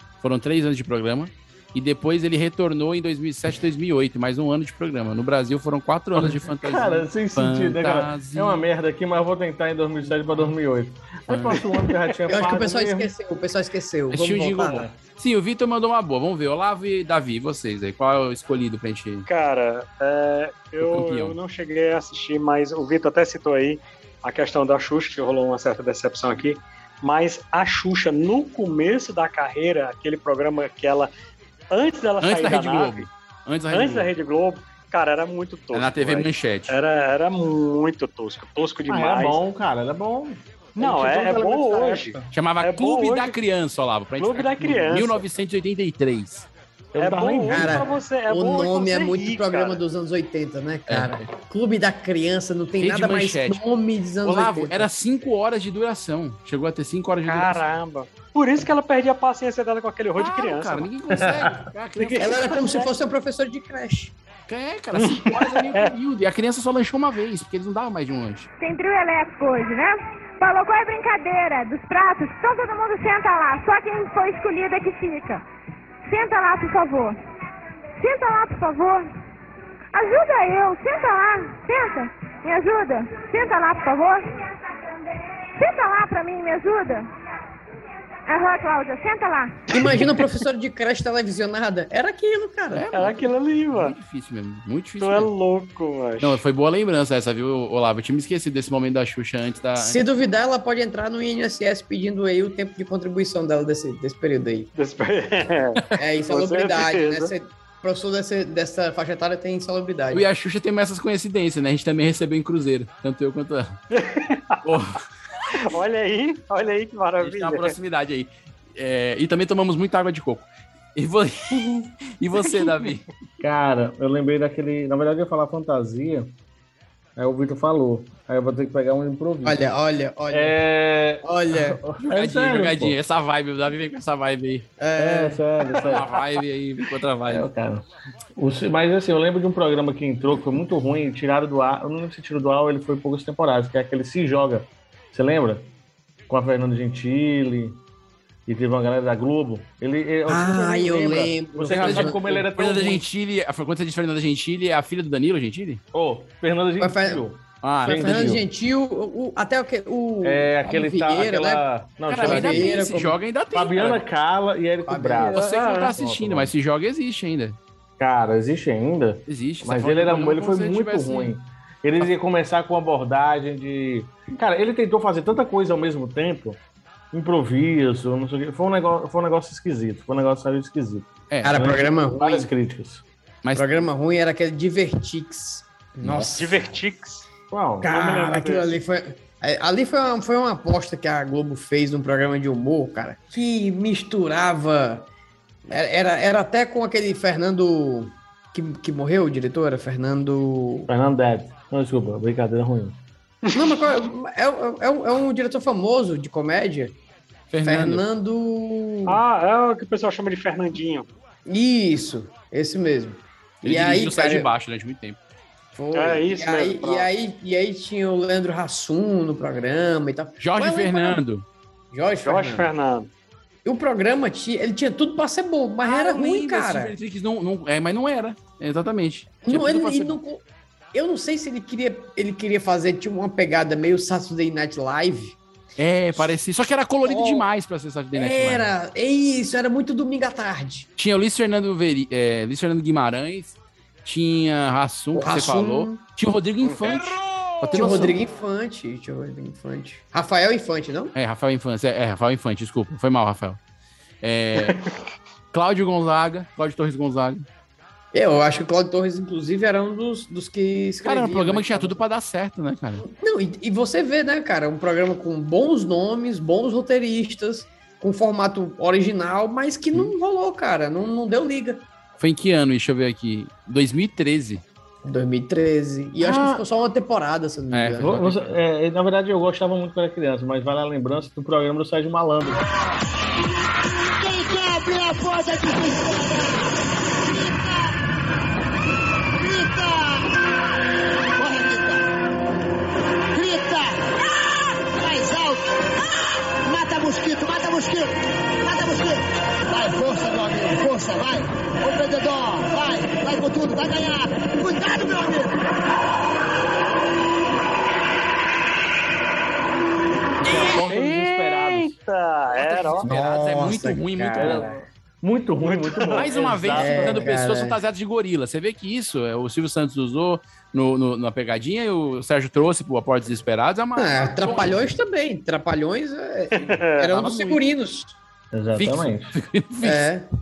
Foram três anos de programa. E depois ele retornou em 2007, 2008, mais um ano de programa. No Brasil foram quatro anos de fantasia. Cara, sem sentido, né, cara? Fantasia. É uma merda aqui, mas eu vou tentar em 2007 pra 2008. Aí passou um ano que eu já tinha eu acho que o pago pessoal mesmo. esqueceu, o pessoal esqueceu. Assistiu o Vamos Digo voltar. Bom. Sim, o Vitor mandou uma boa. Vamos ver. Olavo e Davi, vocês aí. Qual é o escolhido pra gente. Cara, é, eu, campeão. eu não cheguei a assistir, mas o Vitor até citou aí a questão da Xuxa, que rolou uma certa decepção aqui. Mas a Xuxa, no começo da carreira, aquele programa que ela, antes dela Antes sair da da, Rede nave, Globo. Antes da Rede antes da Globo. Rede Globo, cara, era muito tosco. Era na TV velho. Manchete. Era, era muito tosco, tosco Ah, demais. era bom, cara, era bom. Não, Ele tinha é, é todos os bom elementos da hoje. época. Chamava É bom Clube hoje. da Criança, Olavo. pra gente Clube ficar da com- Criança. 1983. Eu É tava bom hoje lembrando. Cara, pra você. É o bom hoje nome pra é você muito rir, programa cara. dos anos 80, né, cara? Clube da Criança, não tem Rede nada mais Manchete. nome dos anos Olavo, 80. era 5 horas de duração. Chegou a ter 5 horas de duração. Caramba. Por isso que ela perdia a paciência dela com aquele horror de Claro, criança. cara, mano. ninguém consegue. A criança- Ela era como se fosse um professor de creche. É, cara, 5 horas é meio período. E a criança só lanchou uma vez, porque eles não davam mais de um lanche. Tem trio elétrico hoje, né? Falou qual é a brincadeira dos pratos? Então todo mundo senta lá, só quem foi escolhido é que fica. Senta lá, por favor. Senta lá, por favor. Ajuda eu, senta lá, senta. Me ajuda. Senta lá, por favor. Senta lá pra mim, me ajuda. Aham, Cláudia, senta lá. Imagina um professor de creche televisionada. Era aquilo, É, cara. Era aquilo ali, mano. Muito difícil mesmo, muito difícil. Tu é mesmo. louco, mano. Não, foi boa lembrança essa, viu, Olavo? Eu tinha me esquecido desse momento da Xuxa antes da. Se duvidar, ela pode entrar no INSS pedindo aí o tempo de contribuição dela desse, desse período aí. É insalubridade, Com né? certeza. Ser professor dessa, dessa faixa etária tem insalubridade. Eu e a Xuxa temos essas coincidências, né? A gente também recebeu em Cruzeiro, tanto eu quanto ela. olha aí, olha aí que A gente tem maravilha. uma proximidade aí. É, e também tomamos muita água de coco. E, vo- e você, Davi? Cara, eu lembrei daquele. Na verdade, eu ia falar fantasia. Aí o Vitor falou. Aí eu vou ter que pegar um improviso. Olha, olha, olha. É. Olha. É Jogadinha, sério, jogadinha. pô. Essa vibe, o Davi vem com essa vibe aí. É, sério, Uma sério. vibe aí, vem com outra É, vibe. cara. O ci- mas assim, eu lembro de um programa que entrou que foi muito ruim, tiraram do ar. Eu não lembro se tirou do ar ou ele foi em poucas temporadas, que é aquele Se Joga. Você lembra? Com a Fernanda Gentili. E teve uma galera da Globo. Ele, é, ele- Ah, você nem eu lembra. lembro. Você já sabe como ele era tão Fernanda ruim. Gentili, a frequência de Fernanda Gentili é a filha do Danilo Gentili? Ô, Fernanda Foi Fer- Gentili. Ah, Foi Sim, Fernando Gil. Gentil, o, o- até o que? O, É, Fábio aquele tá, Vieira, aquela... Não, né? Cara, Fabiana, ainda tem, Vieira, se como- joga ainda tem. Cara. Fabiana Carla e Érico Fabiana. Bravo. Eu sei que não é Ah, tá assistindo, pronto, mas se joga existe ainda. Cara, existe ainda. Existe. Mas Só ele era falta um ele foi como se muito tivesse- ruim. Ele ia começar com abordagem de. Cara, ele tentou fazer tanta coisa ao mesmo tempo. Improviso, não sei o quê. Foi um negócio, foi um negócio esquisito. Foi um negócio saiu esquisito. né? É, Cara, programa Várias Várias ruim. críticas. mas Programa ruim era aquele Divertix. Nossa. Divertix. Uau. Não me lembro Cara, aquilo desse. ali foi. é, Ali foi uma, foi uma aposta que a Globo fez num programa de humor, cara, que misturava. Era, era, era até com aquele Fernando. Que, que morreu, o diretor? Era Fernando. Fernando Debs. Não, desculpa, brincadeira ruim. Não, mas qual é- é, é um- é um diretor famoso de comédia. Fernando. Fernando. Ah, é o que o pessoal chama de Fernandinho. Isso, esse mesmo. Ele e dirigiu aí, o Sai de cara, Baixo durante muito tempo. Foi. É isso e, aí, mesmo, Paulo. e, aí, e aí tinha o Leandro Hassum no programa e tal. Jorge Mas lá em Fernando. Para- Jorge, Jorge Fernando. Fernando. E o programa tinha, ele tinha tudo pra ser bom, mas era ruim, Ainda, cara. Super Trix não, não- é, mas não era. Exatamente. Tinha Não, tudo ele, pra ele ser- não- eu não sei se ele queria, ele queria fazer tipo, uma pegada meio Saturday Night Live. É, parecia. Só que era colorido Só- demais pra ser Saturday Night Live. Era, é isso, era muito domingo à tarde. Tinha o Luiz Fernando, Veri, é, Luiz Fernando Guimarães, Tinha Rassum, que você Hassum. falou. Tinha o Rodrigo Infante. Pra ter Tinha o noção. Rodrigo Infante. Tinha o Rodrigo Infante. Rafael Infante, não? É, Rafael Infante. É, é, Rafael Infante, desculpa. Foi mal, Rafael. É, Cláudio Gonzaga, Cláudio Torres Gonzaga. Eu acho que o Cláudio Torres, inclusive, era um dos, dos que escrevia. Cara, era um programa né? que tinha tudo pra dar certo, né, cara? Não, e, e você vê, né, cara, um programa com bons nomes, bons roteiristas, com formato original, mas que não rolou, cara. Não, não deu liga. Foi em que ano? Deixa eu ver aqui. 2013. 2013. E eu Ah. acho que ficou só uma temporada, se eu não me É, engano. Vo- você- é, na verdade, eu gostava muito quando era criança, mas vale a lembrança do programa do Sérgio Malandro. Quem quer abrir a porta de Grita! Grita! Mais alto! Ah! Mata mosquito, mata mosquito! Mata mosquito! Vai, força, meu amigo, força, vai! Ô, perdedor, vai! Vai com tudo, vai ganhar! Cuidado, meu amigo! Eita, era, ó. Desesperados, é muito ruim, muito cara. ruim. Muito ruim, muito bom. Mais uma vez, Exato. citando É, pessoas cara. fantasiadas de gorila. Você vê que isso, é, o Silvio Santos usou no, no- na pegadinha e o Sérgio trouxe pro Aporte Desesperados. É uma... Ah, Trapalhões também. Trapalhões é, era um Tava dos figurinos. Exatamente. É.